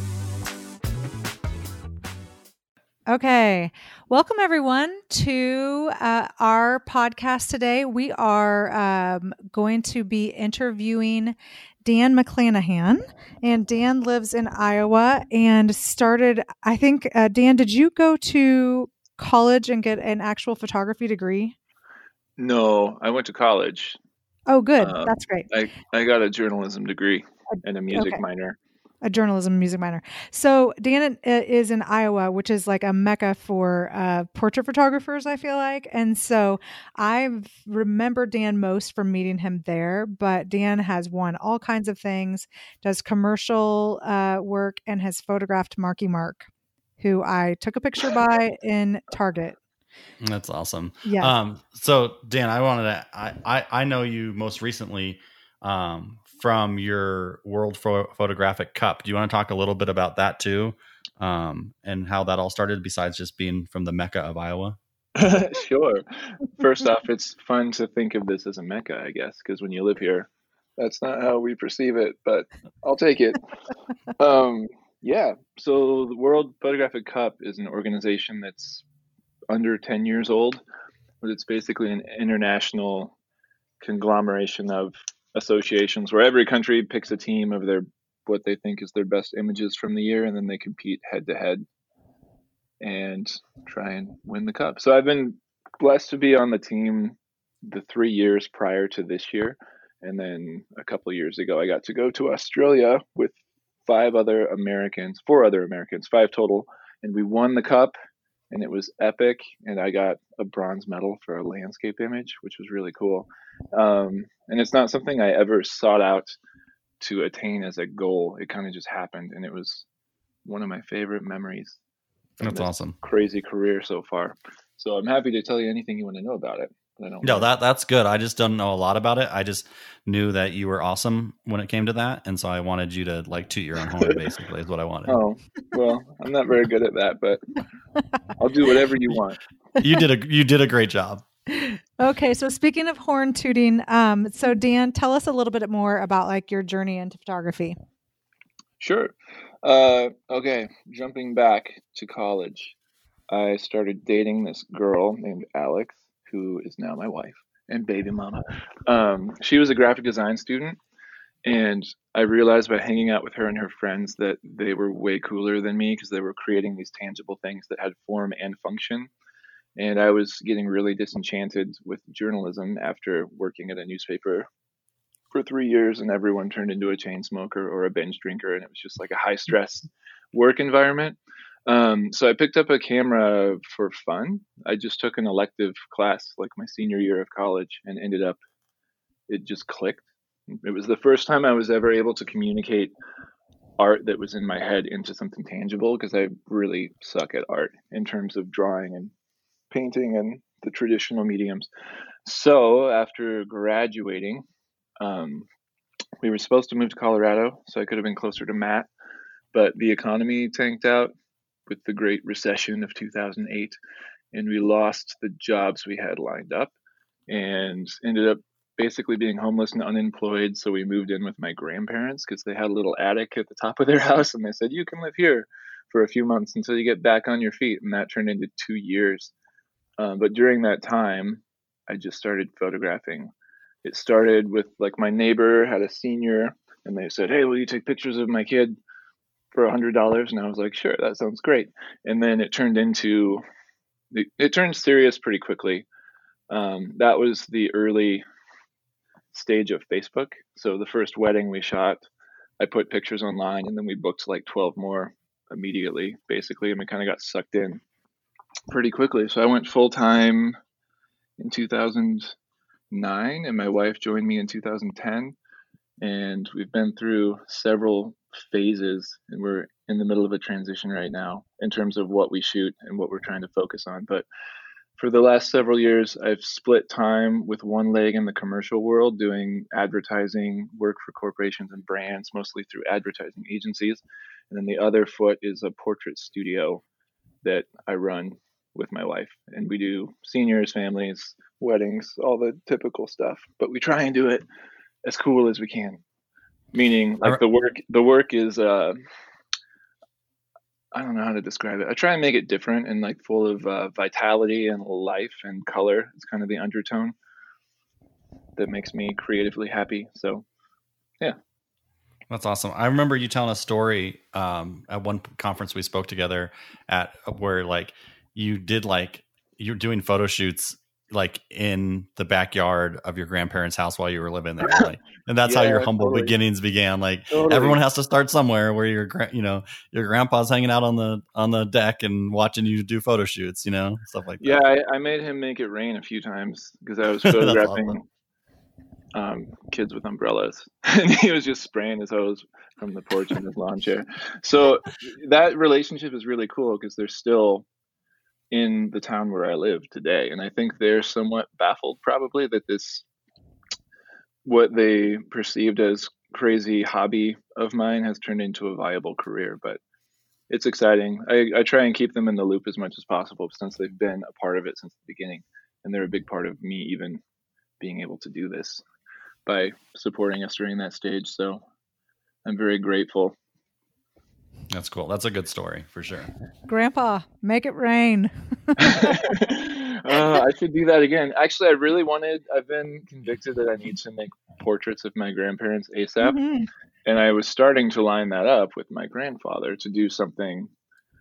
Okay. Welcome, everyone, to uh, our podcast today. We are um, going to be interviewing Dan McClanahan. And Dan lives in Iowa and started, I think, uh, Dan, did you go to college and get an actual photography degree? No, I went to college. Oh, good. Um, That's great. I, I got a journalism degree and a music okay. minor a journalism music minor. So Dan uh, is in Iowa, which is like a mecca for uh, portrait photographers. I feel like, and so I remember Dan most from meeting him there. But Dan has won all kinds of things, does commercial uh, work, and has photographed Marky Mark, who I took a picture by in Target. That's awesome. Yeah. Um, so Dan, I wanted to. I, I I know you most recently um, from your World Photographic Cup. Do you want to talk a little bit about that too, um, and how that all started? Besides just being from the mecca of Iowa. sure. First off, it's fun to think of this as a mecca, I guess, because when you live here, that's not how we perceive it, but I'll take it. um, yeah. So the World Photographic Cup is an organization that's under 10 years old, but it's basically an international conglomeration of associations where every country picks a team of their what they think is their best images from the year and then they compete head to head and try and win the cup. So I've been blessed to be on the team the 3 years prior to this year and then a couple years ago I got to go to Australia with five other Americans, four other Americans, five total and we won the cup and it was epic and I got a bronze medal for a landscape image which was really cool um, and it's not something I ever sought out to attain as a goal. It kind of just happened, and it was one of my favorite memories. That's awesome. Crazy career so far. So I'm happy to tell you anything you want to know about it. I don't no, know. that that's good. I just don't know a lot about it. I just knew that you were awesome when it came to that, and so I wanted you to like toot your own horn. Basically, is what I wanted. Oh well, I'm not very good at that, but I'll do whatever you want. You did a you did a great job okay, so speaking of horn tooting, um, so Dan, tell us a little bit more about like your journey into photography. Sure. Uh, okay, jumping back to college, I started dating this girl named Alex, who is now my wife and baby mama. Um, she was a graphic design student, and I realized by hanging out with her and her friends that they were way cooler than me because they were creating these tangible things that had form and function and I was getting really disenchanted with journalism after working at a newspaper for three years, and everyone turned into a chain smoker or a binge drinker, and it was just like a high stress work environment. Um, so I picked up a camera for fun. I just took an elective class like my senior year of college and ended up, it just clicked. It was the first time I was ever able to communicate art that was in my head into something tangible because I really suck at art in terms of drawing and painting and the traditional mediums. So after graduating, um, we were supposed to move to Colorado, so I could have been closer to Matt, but the economy tanked out with the Great Recession of 2008, and we lost the jobs we had lined up, and ended up basically being homeless and unemployed. So we moved in with my grandparents because they had a little attic at the top of their house, and they said you can live here for a few months until you get back on your feet, and that turned into two years uh, but during that time, I just started photographing. It started with like my neighbor had a senior, and they said, "Hey, will you take pictures of my kid for a hundred dollars?" And I was like, "Sure, that sounds great." And then it turned into it, it turned serious pretty quickly. Um, that was the early stage of Facebook. So the first wedding we shot, I put pictures online, and then we booked like twelve more immediately, basically, and we kind of got sucked in pretty quickly. So I went full time in 2009, and my wife joined me in 2010. And we've been through several phases, and we're in the middle of a transition right now in terms of what we shoot and what we're trying to focus on. But for the last several years, I've split time with one leg in the commercial world doing advertising work for corporations and brands, mostly through advertising agencies. And then the other foot is a portrait studio that I run with my wife. And we do seniors, families, weddings, all the typical stuff. But we try and do it as cool as we can. Meaning like the work the work is uh I don't know how to describe it. I try and make it different and like full of uh, vitality and life and color. It's kind of the undertone that makes me creatively happy. So, yeah. That's awesome. I remember you telling a story um, at one conference we spoke together at where like you did like you're doing photo shoots like in the backyard of your grandparents' house while you were living there. Like, and that's yeah, how your humble totally. beginnings began. Like totally. everyone has to start somewhere where your you know your grandpa's hanging out on the on the deck and watching you do photo shoots, you know stuff like yeah, that. Yeah, I, I, made him make it rain a few times because I was photographing um, kids with umbrellas, and he was just spraying his hose from the porch in his lawn chair. So that relationship is really cool because they're still in the town where I live today. And I think they're somewhat baffled probably that this, what they perceived as crazy hobby of mine has turned into a viable career. But it's exciting. I, I try and keep them in the loop as much as possible since they've been a part of it since the beginning. And they're a big part of me even being able to do this by supporting us during that stage. So I'm very grateful that's cool. That's a good story for sure. Grandpa, make it rain. uh, I should do that again. Actually, I really wanted, I've been convicted that I need to make portraits of my grandparents ASAP. Mm-hmm. And I was starting to line that up with my grandfather to do something